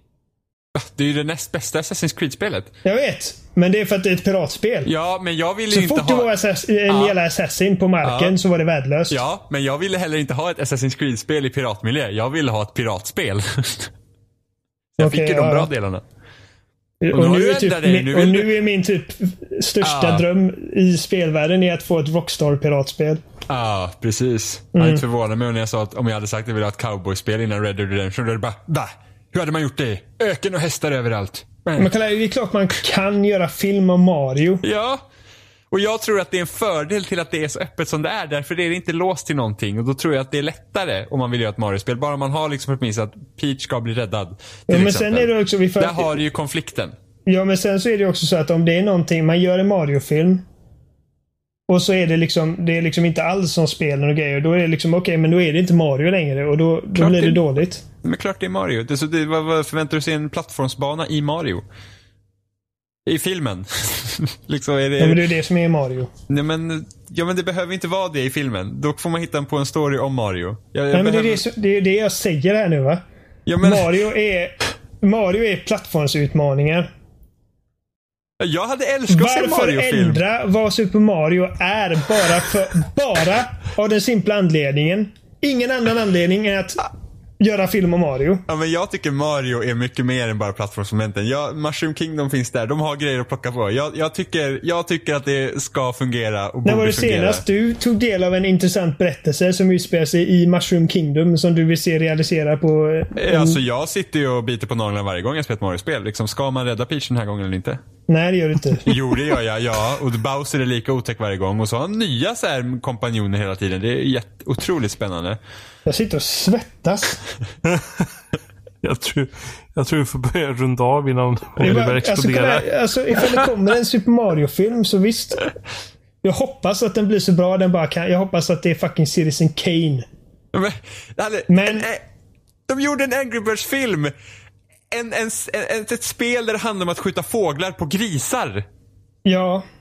Det är ju det näst bästa Assassin's Creed-spelet. Jag vet. Men det är för att det är ett piratspel. Ja, men jag ville så ju inte fort det var ha... assass- en Ja. jävla assassin på marken Ja. så var det värdelöst. Ja, men jag ville heller inte ha ett Assassin's Creed-spel i piratmiljö. Jag ville ha ett piratspel. jag Okej, fick ju de ja, bra ja. delarna. Och, nu har nu är typ, dig. min, Nu och nu är min typ största dröm i spelvärlden är att få ett Rockstar-piratspel. Ja, precis. Jag hade inte förvånat mig när jag sa att om jag hade sagt att jag ville ha ett cowboyspel innan Red Dead Redemption. Då hade det bara, va? Hur hade man gjort det? Öken och hästar överallt. Men kolla, det är klart man kan göra film om Mario. Ja. Och jag tror att det är en fördel till att det är så öppet som det är. Därför är det inte låst till någonting. Och då tror jag att det är lättare om man vill göra ett Mario-spel. Bara man har liksom åtminstone att Peach ska bli räddad. Ja, men exempel. sen är det också... Vi får, Där har du ju konflikten. Ja, men sen så är det också så att om det är någonting, man gör en Mario-film och så är det liksom, det är liksom inte alls som spelen och grejer. Då är det liksom, okej, men då är det inte Mario längre och då, då Klart blir det det- dåligt. Men klart det är Mario. Det, så det, vad, vad förväntar du sig en plattformsbana i Mario? I filmen? liksom är det... Ja, men det är det som är Mario. Nej men, ja men det behöver inte vara det i filmen. Då får man hitta på en story om Mario. Jag, jag Nej, men det, är behöver- det, det är det jag säger här nu va. ja, men, Mario är Mario är plattformsutmaningar. Jag hade älskat att se en Varför Mario-film. ändra vad Super Mario är bara för, bara av den simpla anledningen. Ingen annan anledning än att göra film om Mario. Ja, men jag tycker Mario är mycket mer än bara plattformsmomenten. Jag, Mushroom Kingdom finns där. De har grejer att plocka på. Jag, jag, tycker, jag tycker att det ska fungera och När borde var det fungera. senast du tog del av en intressant berättelse som utspelar sig i Mushroom Kingdom som du vill se realisera på... eh, Eh, Alltså jag sitter ju och biter på naglarna varje gång jag spelar ett Mario-spel. Liksom, ska man rädda Peach den här gången eller inte? Nej, det gör du inte. Jo, det gör jag. Ja. Och Bowser är lika otäck varje gång. Och så har han nya så här kompanjoner hela tiden. Det är jätte, otroligt spännande. Jag sitter och svettas. Jag tror, jag tror vi får börja runda av innan Det Oliver bara- alltså, kolla, alltså, ifall det kommer en Super Mario-film så visst. Jag hoppas att den blir så bra den bara kan. Jag hoppas att det är fucking Citizen Kane. Men, hade- Men- en, eh, de gjorde en Angry Birds-film. En, en, en, ett spel där det handlar om att skjuta fåglar på grisar. Ja.